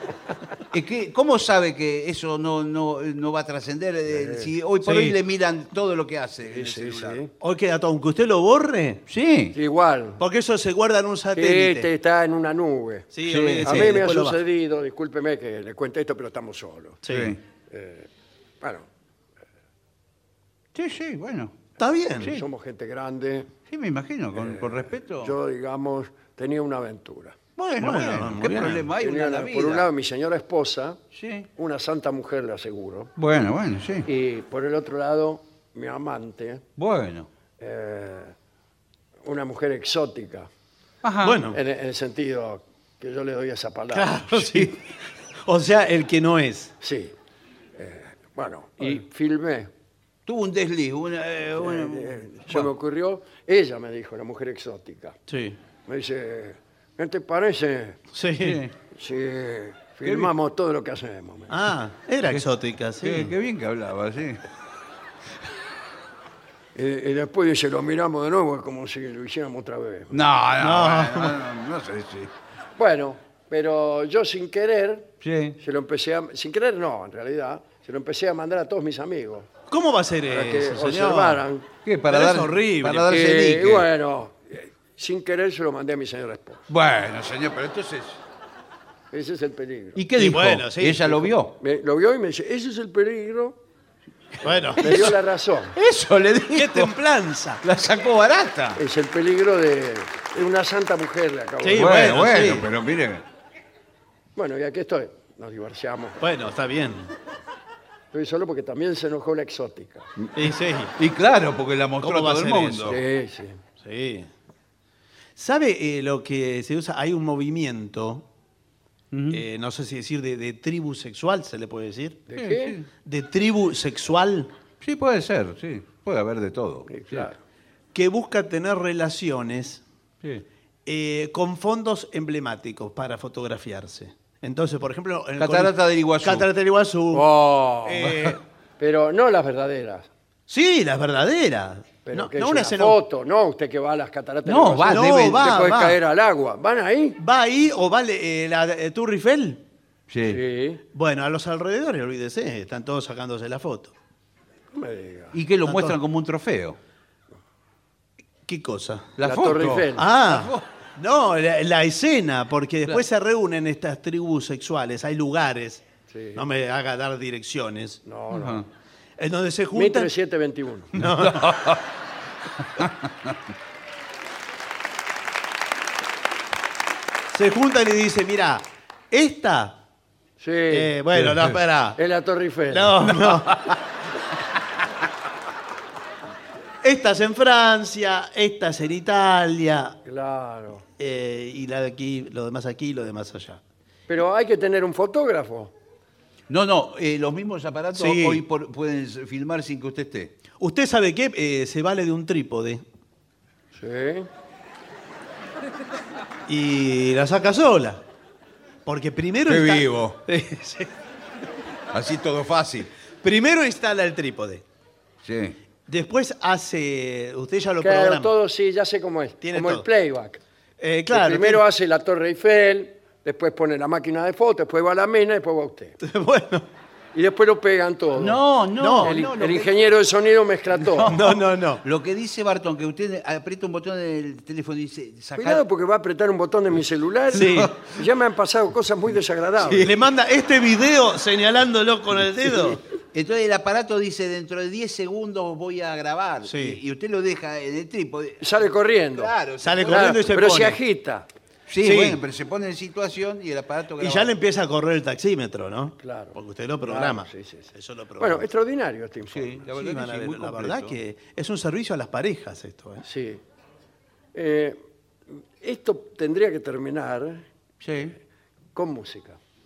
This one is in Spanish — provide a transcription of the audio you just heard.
Es que, ¿Cómo sabe que eso no, no, no va a trascender? eh, si hoy por Sí. hoy le miran todo lo que hace. en el Sí, celular? sí. Hoy queda todo, aunque usted lo borre, Sí. Igual. porque eso se guarda en un Este satélite. está en una nube. Sí, Sí. olvídese, A mí me ha después lo baja. sucedido, discúlpeme que le cuente esto, pero estamos solos. Sí. Bueno, Sí, sí, bueno. Está bien. somos gente grande. Sí, me imagino, con, con respeto. Yo, digamos, tenía una aventura. Bueno, Bueno, bueno, muy ¿qué bien. problema hay? Tenía Una, la- la vida. por un lado, mi señora esposa, Sí. una santa mujer, le aseguro. Bueno, bueno, sí. Y por el otro lado, mi amante, Bueno. eh, una mujer exótica, Ajá. Bueno, en, en el sentido que yo le doy esa palabra. claro, sí. O sea, el que no es. Sí. Eh, bueno, y filmé. Tuvo un desliz. Una, eh, una- Se me ocurrió, ella me dijo, la mujer exótica. Sí. Me dice, ¿qué te parece Sí. Sí. si filmamos todo lo que hacemos? me dijo. Ah, era exótica, sí. Qué, qué bien que hablaba, sí. Y, y después dice, lo miramos de nuevo, es como si lo hiciéramos otra vez. No, No. no, bueno, no, no sé si. Bueno, pero yo sin querer, Sí. se lo empecé a, sin querer no, en realidad, se lo empecé a mandar a todos mis amigos ¿Cómo va a ser para que eso, señor? observaran. ¿Qué? Para Pero dar, es horrible. Para darse Eh, dique. Bueno. bueno, eh, sin querer se lo mandé a mi señora esposa. señor, pero entonces. Ese es el peligro. ¿Y qué Y dijo? bueno, sí. Ella lo vio. Me- lo vio y me dice, ese es el peligro. Bueno, Me dio la razón. Eso le dijo. qué templanza. La sacó barata. Es el peligro de, de una santa mujer, le acabo de Sí, decir. bueno, bueno, bueno, sí. pero mire. Bueno, y aquí estoy. Nos divorciamos. Bueno, está bien. Estoy solo porque también se enojó la exótica. Sí, sí. Y claro, porque la mostró a ¿Cómo va a todo el ser mundo. eso? Sí, sí. Sí. ¿Sabe eh, lo que se usa? Hay un movimiento, eh, no sé si decir de, de tribu sexual, ¿se le puede decir? ¿De qué? De tribu sexual Sí, puede ser, sí. Puede haber de todo. Sí, claro. que busca tener relaciones Sí. eh, con fondos emblemáticos para fotografiarse. Entonces, por ejemplo... en el Catarata col- del Iguazú. Catarata del Iguazú. Oh, Uh. Eh, Pero no las verdaderas. sí, las verdaderas. Pero no, que no es una una escena- foto, no usted que va a las cataratas. No, del Iguazú, va, debe- te va, puede va. caer al agua. ¿Van ahí? ¿Va ahí o vale la eh, Tour Eiffel? Sí. Sí. Bueno, a los alrededores, olvídese, están todos sacándose la foto. No me diga. Y que lo muestran como un trofeo. ¿Qué cosa? La, La foto. Torre Eiffel. Ah, no, la, la escena, porque después se reúnen estas tribus sexuales, hay lugares, Sí. no me haga dar direcciones, No, no. Ajá. en donde se juntan... 1721. Se juntan y dicen, mira, esta... Sí. eh, bueno, no, espera. es la Torre Eiffel. No, no. Esta es en Francia, esta es en Italia, Claro. eh, y la de aquí, lo demás aquí, lo demás allá. Pero hay que tener un fotógrafo. No, no, eh, los mismos aparatos Sí. hoy por- pueden s- filmar sin que usted esté. ¿Usted sabe qué? Eh, se vale de un trípode Sí. y la saca sola. Porque primero... Qué insta- vivo. Sí. Así todo fácil. primero instala el trípode. Sí. Después hace... Usted ya lo Claro, programa. todo sí, ya sé cómo es. Tiene como todo. el playback. Eh, claro. primero hace la Torre Eiffel, después pone la máquina de fotos, después va a la mina, después va usted. tiene- Bueno, Y después lo pegan todo. No, no, El, no, el lo que- ingeniero de sonido mezcla todo. no, no, no. Lo que dice Barton, que usted aprieta un botón del teléfono y dice, sacar... Cuidado porque va a apretar un botón de mi celular. Sí. Ya me han pasado cosas muy desagradables. Le manda este video señalándolo con el dedo. Entonces el aparato dice, dentro de 10 segundos voy a grabar. Sí. Y, y usted lo deja en el trípode. Sale corriendo. Claro. se Sale pone- corriendo y se pero pone. se agita. Sí, Sí. bueno, pero se pone en situación y el aparato Y graba. ya le empieza a correr el taxímetro, ¿no? Claro. Porque usted lo programa. Claro, sí, sí, sí. Eso lo programa. Bueno, extraordinario este informe. Sí, la Sí, van verdad, que, a sí, ver, muy la completo. verdad que es un servicio a las parejas esto. ¿eh? Sí. Eh, esto tendría que terminar Sí. con música.